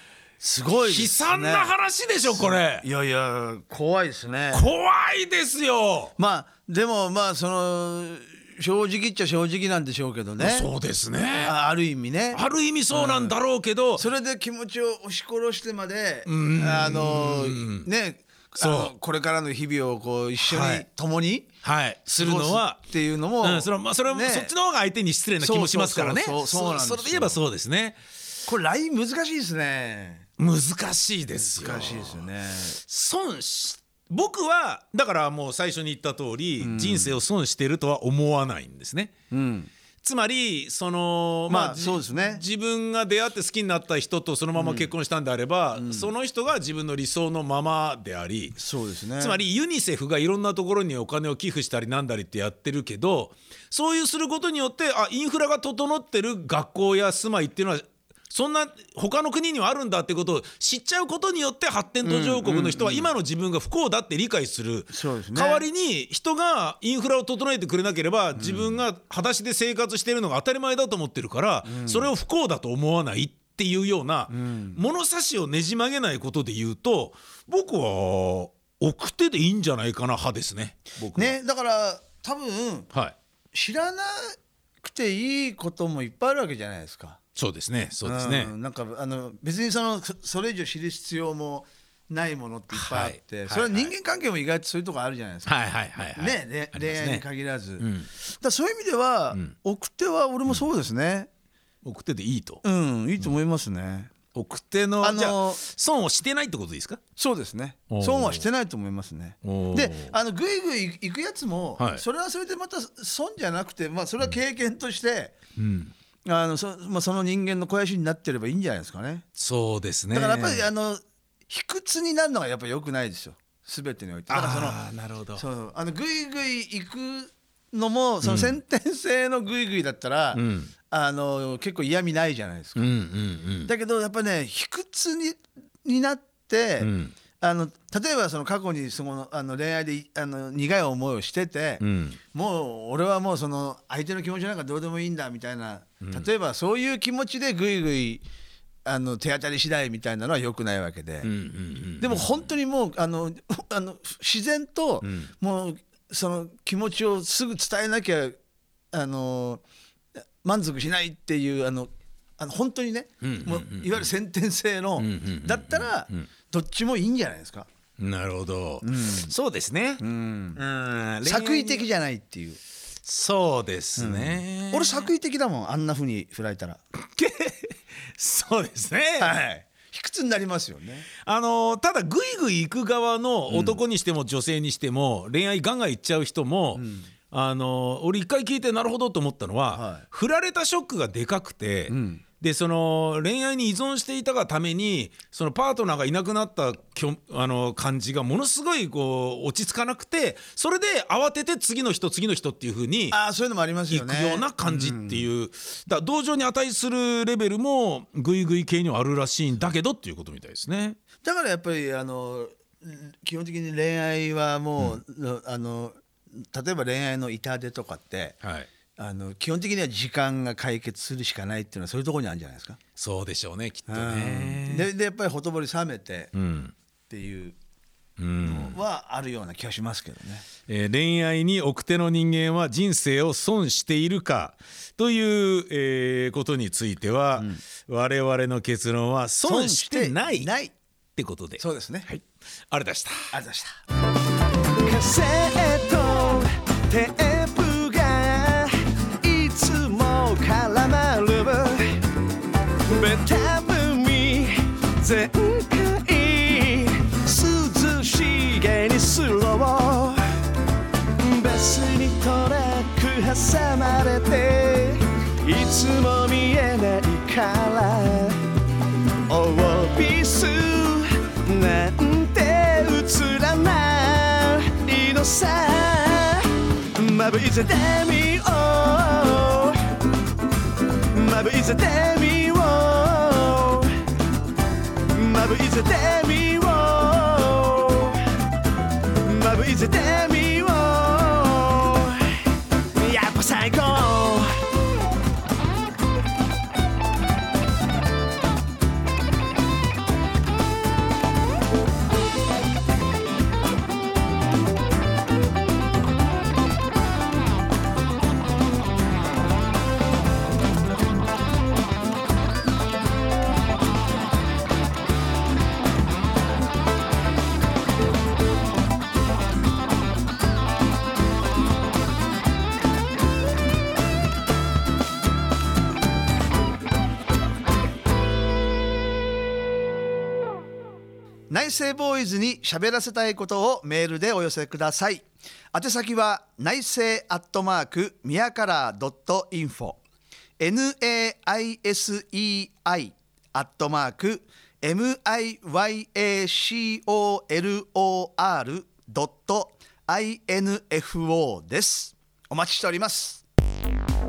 すごいですね悲惨な話でしょこれいやいや怖いですね怖いですよ、まあでもまあその正直っちゃ正直なんでしょうけどねそうですねああある意味ねる意味そうなんだろうけど、それで気持ちを押し殺してまであのねそうあのこれからの日々をこう一緒に、はい共にはいす過るごのはすっていうのも、うん、それはまあそれはねそっちの方が相手に失礼な気もしますからね。そうそうそうそそうれで言えばそうですね。これライン難しいですね難しいですよ。難しいですよね損し僕はだからもう最初に言った通り、人生を損してるとは思わないんですね。うんつまりそのまあそうですね自分が出会って好きになった人とそのまま結婚したんであれば、その人が自分の理想のままであり、そうですねつまりユニセフがいろんなところにお金を寄付したりなんだりってやってるけどそういうすることによってあインフラが整ってる学校や住まいっていうのはそんな他の国にはあるんだってことを知っちゃうことによって発展途上国の人は今の自分が不幸だって理解するそうですね代わりに人がインフラを整えてくれなければ自分が裸足で生活してるのが当たり前だと思ってるからそれを不幸だと思わないっていうような物差しをねじ曲げないことで言うと僕は奥手でいいんじゃないかな派ですね。僕はねだから多分はい知らなくていいこともいっぱいあるわけじゃないですか。そうですねそうですね。んなんかあの別にそのそそれ以上知る必要もないものっていっぱいあって、はいそれははい人間関係も意外とそういうとこあるじゃないですか。はいはいはいはい。ねれありま恋す愛にね限らず、だかんらそういう意味では、奥手は俺もそうですね。奥手でいいと。うん、いいと思いますね。奥手の、あのーじゃあ損をしてないってことですか？そうですねおー損はしてないと思いますねおーであのぐいぐい行くやつも、はいそれはそれでまた損じゃなくて、まあ、それは経験として、うん。あのそまあ、その人間の肥やしになってればいいんじゃないですかねそうですね。だからやっぱり、あの卑屈になるのがやっぱ良くないですよ全てにおいてだからそのあーなるほど。そうあのぐいぐい行くのもその先天性のぐいぐいだったら、んあの結構嫌味ないじゃないですか、うんうんうん。だけどやっぱね卑屈にになって、うんあの例えばその過去にそのあの恋愛でいあの苦い思いをしてて、うんもう俺はもうその相手の気持ちなんかどうでもいいんだみたいな、例えばそういう気持ちでぐいぐいあの手当たり次第みたいなのは良くないわけで、うんうんうん。でも本当にもうあの あの自然ともうその気持ちをすぐ伝えなきゃあの満足しないっていうあのあの本当にねもういわゆる先天性のだったらどっちもいいんじゃないですかなるほど、そうですね、うん、恋作為愛的にじゃないっていうそうですね、俺作為的だもんあんなふうに振られたら そうですね、はい 卑屈になりますよねあのーただグイグイ行く側の男にしても女性にしても、恋愛ガンガン行っちゃう人も、あのー俺一回聞いてなるほどと思ったのは、はい振られたショックがでかくて、んでその恋愛に依存していたがためにそのパートナーがいなくなったきょあの感じがものすごいこう落ち着かなくてそれで慌てて次の人次の人っていう風にああそういうのもありますよ行ねくような感じっていう、だから同情に値するレベルもグイグイ系にはあるらしいんだけどっていうことみたいですね。だからやっぱりあのん基本的に恋愛はもう、のあの例えば恋愛の痛手とかってはいあの基本的には時間が解決するしかないっていうのはそういうところにあるんじゃないですか。そうでしょうねきっとうんね。ででやっぱりほとぼり冷めてっうんていううんのはあるような気がしますけどね。えー恋愛に奥手の人間は人生を損しているかという、えーことについては、我々の結論は損してないっないてことで、そうですね。はい、あれでした。ありがとうございました。カセットテープがいつも絡まるベタ踏み全開涼しげにスローバスにトラック挟まれていつも見えないからオービスなんて映らないのさまぶいぜてみようまぶいぜてみようまぶいぜてみようまぶいぜてみようやっぱ最高内政ボーイズに喋らせたいことをメールでお寄せください宛先は内政アットマークミヤカラードットインフォ NAISEI アットマーク MIYACOLOR ドット INFO ですお待ちしております